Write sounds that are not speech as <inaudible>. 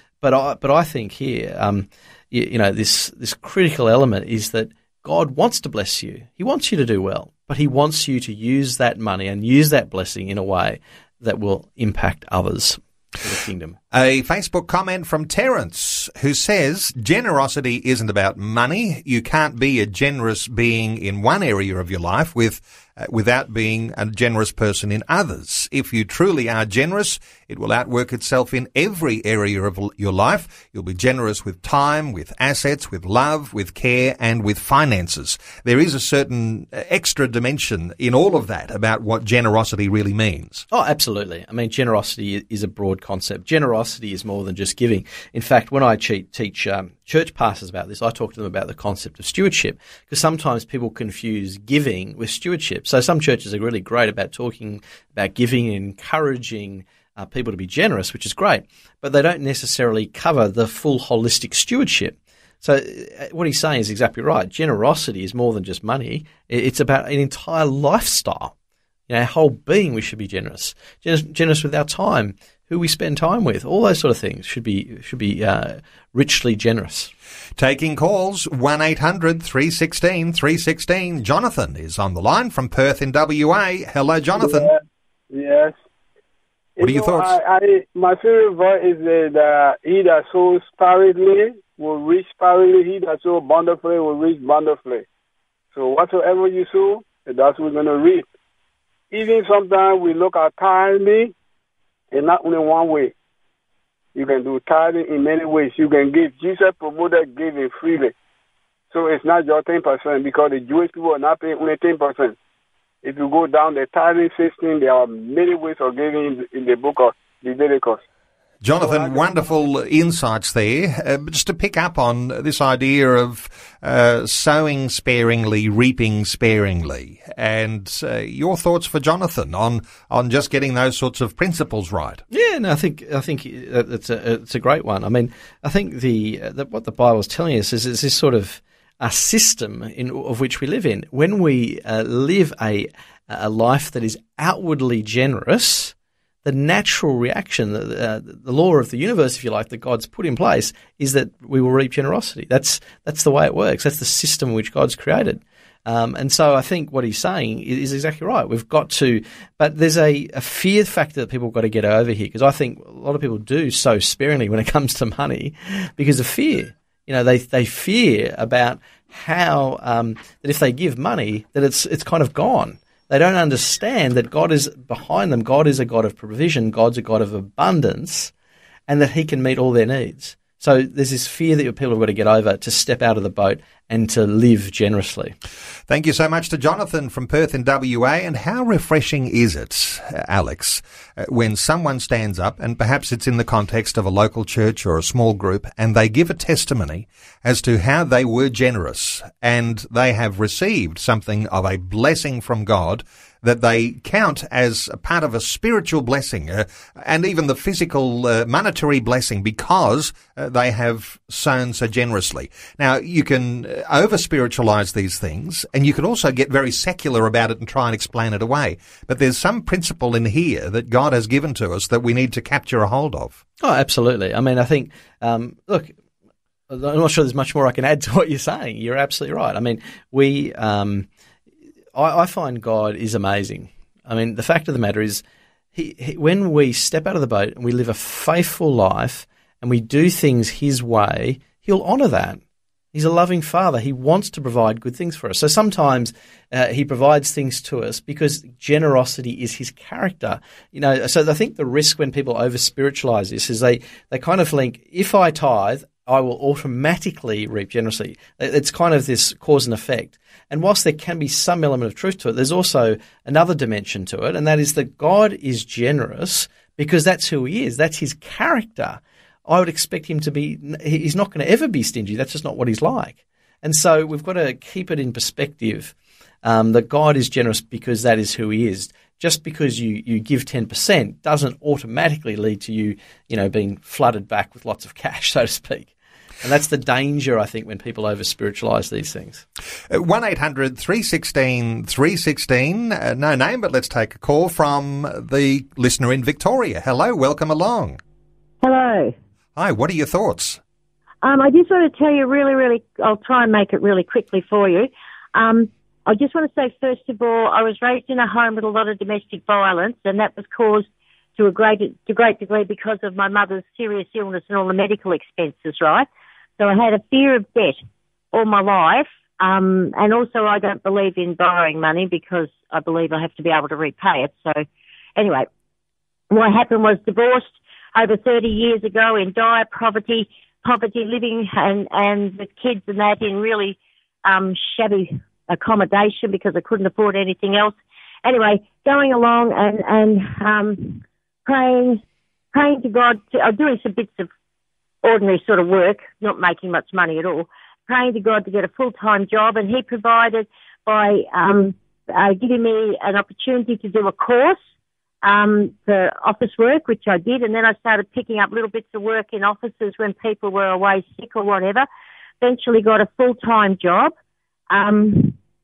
But I, but I think here, um, you, you know, this this critical element is that God wants to bless you. He wants you to do well, but He wants you to use that money and use that blessing in a way that will impact others kingdom. A Facebook comment from Terence who says generosity isn't about money. You can't be a generous being in one area of your life with uh, without being a generous person in others. If you truly are generous, it will outwork itself in every area of your life. You'll be generous with time, with assets, with love, with care, and with finances. There is a certain uh, extra dimension in all of that about what generosity really means. Oh, absolutely. I mean, generosity is a broad concept. Generosity is more than just giving. In fact, when I teach um, church pastors about this, I talk to them about the concept of stewardship because sometimes people confuse giving with stewardship. So some churches are really great about talking about giving and encouraging uh, people to be generous, which is great, but they don't necessarily cover the full holistic stewardship. So uh, what he's saying is exactly right. Generosity is more than just money. It's about an entire lifestyle. You know, our whole being, we should be generous. Generous, generous with our time, who we spend time with, all those sort of things should be should be uh, richly generous. Taking calls one 316 316 Jonathan is on the line from Perth in WA. Hello, Jonathan. Yeah. Yes. What are your thoughts? I, I, my favorite verse is uh, that he that sows sparingly will reach sparingly. He that sows bountifully will reach bountifully. So whatsoever you sow, that's what we're going to reap. Even sometimes we look at tithing and not only one way. You can do tithing in many ways. You can give. Jesus promoted giving freely. So it's not just 10% because the Jewish people are not paying only 10%. If you go down the tithing system, there are many ways of giving in the book of Leviticus. Jonathan, wonderful insights there. Uh, just to pick up on this idea of uh, sowing sparingly, reaping sparingly, and uh, your thoughts for Jonathan on on just getting those sorts of principles right. Yeah, no, I think I think it's a it's a great one. I mean, I think the, the what the Bible is telling us is, is this sort of a system in of which we live in. When we uh, live a a life that is outwardly generous the natural reaction, uh, the law of the universe, if you like, that God's put in place, is that we will reap generosity. That's that's the way it works. That's the system which God's created. Um, and so I think what he's saying is, is, exactly right. We've got to, but there's a, a fear factor that people have got to get over here because I think a lot of people do so sparingly when it <laughs> comes to money because of fear. You know, they they fear about how um, that if they give money that it's it's kind of gone. They don't understand that God is behind them. God is a God of provision. God's a God of abundance and that he can meet all their needs. So there's this fear that people have got to get over to step out of the boat and to live generously. Thank you so much to Jonathan from Perth in WA. And how refreshing is it, Alex, uh, when someone stands up, and perhaps it's in the context of a local church or a small group, and they give a testimony as to how they were generous and they have received something of a blessing from God that they count as a part of a spiritual blessing uh, and even the physical uh, monetary blessing because uh, they have sown so generously. Now, you can uh, over spiritualize these things and you can also get very secular about it and try and explain it away. But there's some principle in here that God has given to us that we need to capture a hold of. Oh, absolutely. I mean, I think, um, look, I'm not sure there's much more I can add to what you're saying. You're absolutely right. I mean, we, um, I, I find God is amazing. I mean, the fact of the matter is, he, he, when we step out of the boat and we live a faithful life and we do things His way, He'll honour that. He's a loving Father. He wants to provide good things for us. So sometimes uh, He provides things to us because generosity is His character. You know, so I think the risk when people over spiritualize this is they, they kind of link if I tithe, I will automatically reap generously. It's kind of this cause and effect. And whilst there can be some element of truth to it, there's also another dimension to it, and that is that God is generous because that's who He is. That's His character. I would expect Him to be, He's not going to ever be stingy. That's just not what He's like. And so we've got to keep it in perspective um, that God is generous because that is who He is. Just because you, you give 10% doesn't automatically lead to you, you know, being flooded back with lots of cash, <laughs> so to speak. And that's the danger, I think, when people over spiritualize these things. Uh, 1 800 316 316. Uh, no name, but let's take a call from the listener in Victoria. Hello, welcome along. Hello. Hi, what are your thoughts? Um, I just want to tell you really, really, I'll try and make it really quickly for you. Um, I just want to say, first of all, I was raised in a home with a lot of domestic violence, and that was caused to a great, to great degree because of my mother's serious illness and all the medical expenses, right? So I had a fear of debt all my life. Um, and also I don't believe in borrowing money because I believe I have to be able to repay it. So anyway, what happened was divorced over 30 years ago in dire poverty, poverty living and, and with kids and that in really, um, shabby accommodation because I couldn't afford anything else. Anyway, going along and, and, um, praying, praying to God, to, uh, doing some bits of ordinary sort of work, not making much money at all, praying to God to get a full-time job, and He provided by um, uh, giving me an opportunity to do a course um, for office work, which I did, and then I started picking up little bits of work in offices when people were away sick or whatever. Eventually, got a full-time job, um,